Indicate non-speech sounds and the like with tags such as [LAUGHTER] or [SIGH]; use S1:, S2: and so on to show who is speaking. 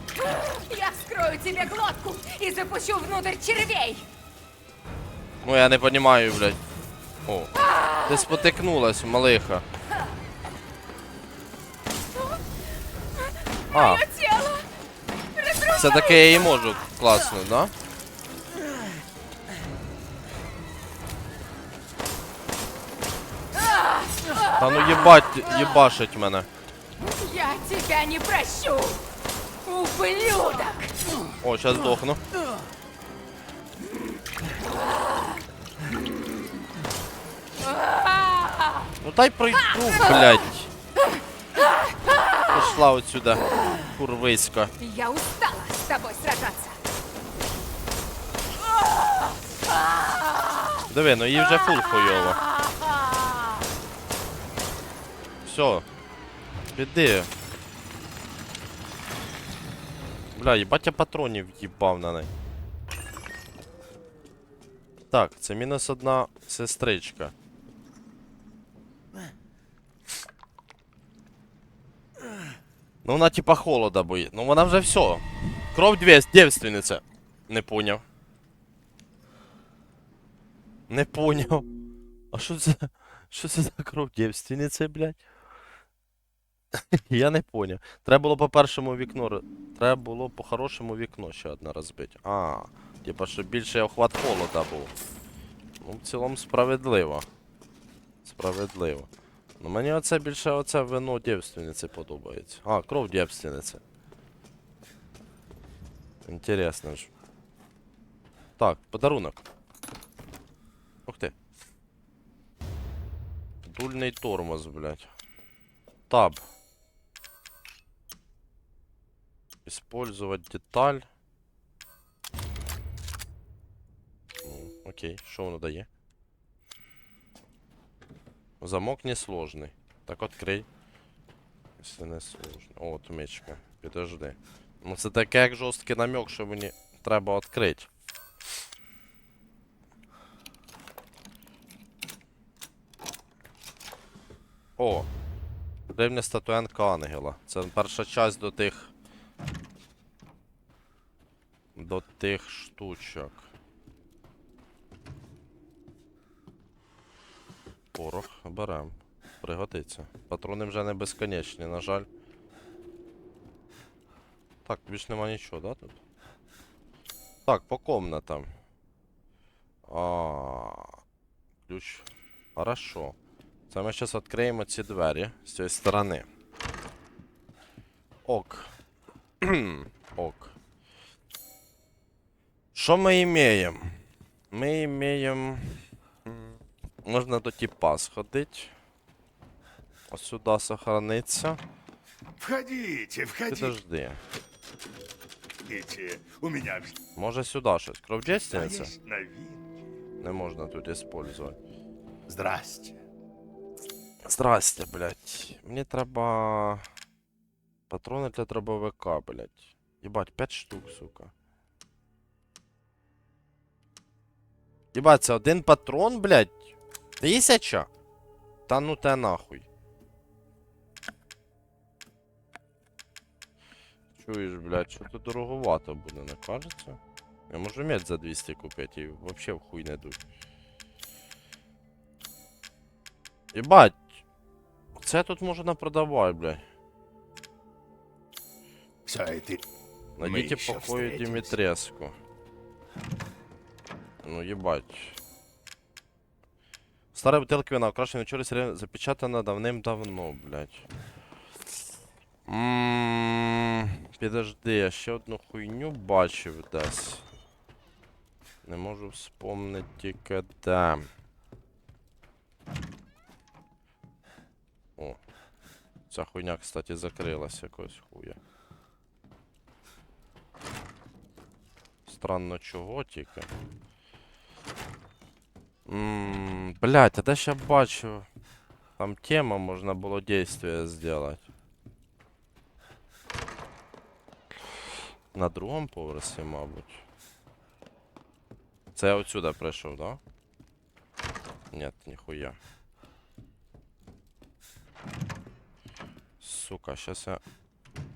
S1: Я вскрою тебе глотку и запущу внутрь червей!
S2: Ну я не понимаю, блядь. О. Ти спотикнулась, малиха. А, це таке я і можу класно, да? Та ну їбать, їбашить мене.
S1: Я тебя не прощу! Ублюдок!
S2: О, сейчас сдохну. Ну дай пройду, блядь. Пошла вот сюда, курвиська.
S1: Я устала с тобой сражаться!
S2: Диви, ну їй вже фул хуйово. Все. Піди. Бля, їбать я патронів їбав на неї. Так, це мінус одна сестричка. Ну вона типа холода боїть. Ну вона вже все. Кров дві, девственниця. Не поняв. Не поняв. А що це? Що це за кров девственниці, блядь? [LAUGHS] Я не поняв. Треба було по першому вікну. Треба було по хорошому вікно ще одне розбити. А, типа, щоб більше охват холода був. Ну, в цілому справедливо. Справедливо. Ну мені оце більше оце вино дівственниці подобається. А, кров дівственниці. Інтересно ж. Так, подарунок. Ух ти. Дульний тормоз, блядь. Таб. Использовать деталь. Ну, окей, що воно дає? Замок несложний. Так открий. Якщо не сложно. От мечка. Підожди. Ну це таке як жорсткий намек, що мені треба відкрити. О! Древня статуенка ангела. Це перша часть до тих. До тих штучок. Порох берем. Пригодиться. Патрони вже не безконечні, на жаль. Так, більш нема нічого, да, тут? Так, по комнатам. А, ключ. Хорошо. Це ми зараз відкриємо ці двері з цієї сторони. Ок. [CLEARS THROAT] Ок. Що ми імеємо? Ми імеємо. Можна до тіпа сходить. Ось сюди сохраниться.
S3: Входите, входите.
S2: Подожди.
S3: Идите, у меня...
S2: Може сюди щось.
S3: Кровдєстниця?
S2: Не можна тут использовать.
S3: Здрасте.
S2: Здрасте, блядь. Мені треба... Патрони для дробовика, блядь. Єбать, 5 штук, сука. Єбать, це один патрон, блядь? Тисяча? Та ну те нахуй. Чуєш, блядь, що то дороговато буде, не кажеться? Я можу меч за 200 купити і вообще в хуй не дуть. Єбать! Це тут можна продавати, блядь.
S3: Это...
S2: Найдите покою. Димитреску. Ну ебать. Стара бутилка вина, окрашена серія запечатана давним-давно, блядь. Ммм, підожди, я ще одну хуйню бачив десь. Не можу вспомнити тільки де. О. Ця хуйня, кстати, закрилась якось хуя. Странно чого тільки. Блять, а де я бачу? Там тема можна було действие зробити. На другому поверсі, мабуть. Це я отсюда прийшов, да? Нет, ніхуя. Сука, щас я